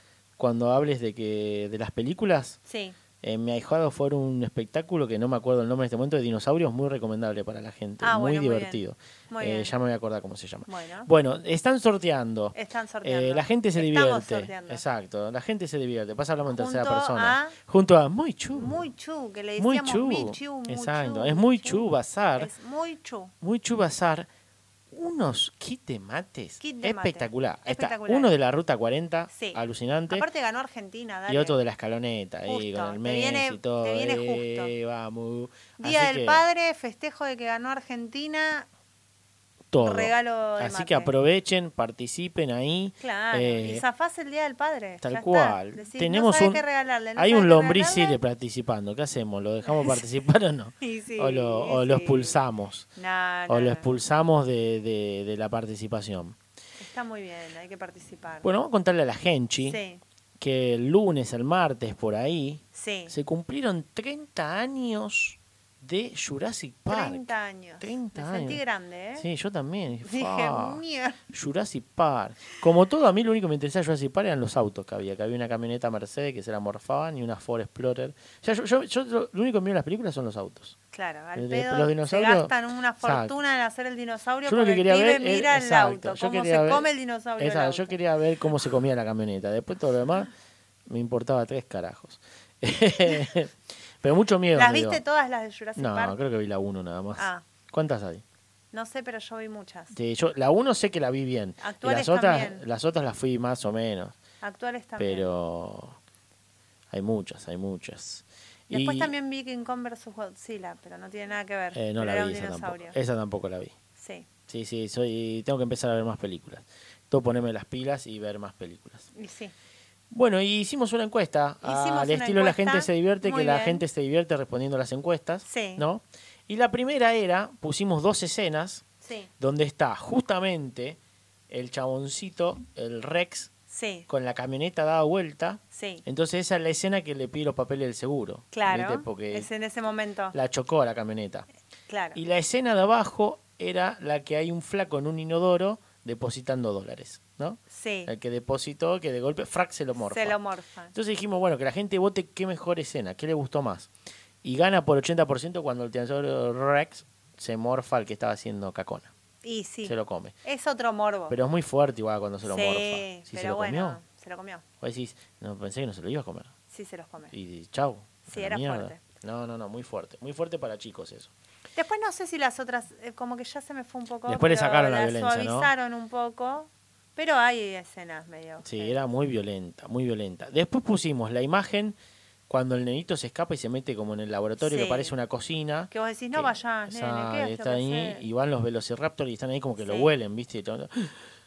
cuando hables de que de las películas, Sí. eh, Mi ahijado fue un espectáculo que no me acuerdo el nombre en este momento, de dinosaurios, muy recomendable para la gente, Ah, muy bueno, muy bien. divertido. Muy Eh, bien. ya me voy a acordar cómo se llama. Bueno. están sorteando. Están sorteando. Eh, la gente se Estamos divierte. sorteando. Exacto, la gente se divierte. Pasa hablamos en tercera Junto persona. a- Junto a Muy Chu. Muy chu, que le Muy decíamos Chu. muy chu, muy Exacto, chu, es Muy Chu Bazar. Es muy chu. Muy chubazar, unos kit de mates Kit de mate. espectacular. Está Espectacular. uno de la ruta 40, Sí. alucinante, Aparte ganó Argentina, dale. y otro de la escaloneta, ahí, Justo, con el te mes viene- y todo. te viene eh, vamos. Día Así del que, Padre, festejo de que ganó Argentina. todo. regalo de Así que mate. aprovechen, participen ahí. Claro. eh, y zafás el Día del Padre. Tal ya está. cual. Decís, no Tenemos sabés un, qué regalarle, no hay sabés un qué lombriz regalarle. sigue participando. ¿Qué hacemos? ¿Lo dejamos participar o no? Y sí, o lo, o y lo sí. Ah, expulsamos. No, o no, lo no. expulsamos de, de- de la participación. Está muy bien, hay que participar. Bueno, vamos a contarle a la gente Sí, que el lunes, el martes, por ahí, sí. se cumplieron 30 años de Jurassic Park. 30 años. 30 Me sentí años. grande, ¿eh? Sí, yo también. Dije, Dije, "Fa". mierda. Jurassic Park. Como todo, a mí lo único que me interesaba de Jurassic Park eran los autos que había. Que había una camioneta Mercedes que se la morfaban y una Ford Explorer. O sea, yo, yo- yo lo lo único que miro en las películas son los autos. Claro, De- al de- pedo los se dinosaurios- gastan una Exacto. fortuna en hacer el dinosaurio Yo lo porque que quería el pibe ver. es- mira el exacto, auto, yo cómo se quería ver- come el dinosaurio. el Exacto, auto. yo quería ver cómo se comía la camioneta. Después todo lo demás me importaba tres carajos. Pero mucho miedo. ¿Las me dio. viste todas las de Jurassic No, Park? creo que vi la 1 nada más. Ah. ¿Cuántas hay? No sé, pero yo vi muchas. Sí, yo, la 1 sé que la vi bien. Y Actuales las otras, también. las otras las fui más o menos. Actuales también. Pero hay muchas, hay muchas. Después Y, también vi King Kong vs. Godzilla, pero no tiene nada que ver. eh, no pero la era vi un esa tampoco. Eh. dinosaurio. Esa tampoco la vi. Sí, Sí, sí, soy, tengo que empezar a ver más películas. Tengo que ponerme las pilas y ver más películas. y sí. Bueno, y hicimos una encuesta Ah, Hicimos al una estilo la gente encuesta. se divierte, Muy que la bien. gente se divierte respondiendo a las encuestas, Sí. ¿no? Y la primera era, pusimos dos escenas Sí, donde está justamente el chaboncito, el Rex, sí, con la camioneta dada vuelta. sí. Entonces esa es la escena que le pide los papeles del seguro. Eh, ¿viste? Claro, Porque es en ese momento. la chocó a la camioneta. Claro. Y la escena de abajo era la que hay un flaco en un inodoro depositando dólares, ¿no? Sí, El que depositó, que de golpe, frac se lo eh, morfa. se lo morfan. Entonces dijimos, bueno, que la gente vote qué mejor escena, qué le gustó más. Y gana por 80% cuando el tiranosaurio Rex se morfa al que estaba haciendo cacona. Y sí, Se lo come. es otro morbo. Pero es muy fuerte igual cuando se lo sí, morfa. Si pero se lo bueno, comió, se lo comió. vos decís, no, pensé que no se lo iba a comer. Sí, se los come. Y chau. Sí, a la era mierda. fuerte. No, no, no, muy fuerte. Muy fuerte para chicos eso. Después no sé si las otras, eh, como que ya se me fue un poco. Después le pero sacaron la la violencia, ¿no? suavizaron un poco, pero hay escenas medio. Sí, era muy violenta, muy violenta. Después pusimos la imagen cuando el nenito se escapa y se mete como en el laboratorio que Sí. parece una cocina. Que vos decís, no vayas, nene, Esa- ¿qué es lo está que ahí haces? y van los velociraptors y están ahí como que lo Sí. huelen, ¿viste? Y todo.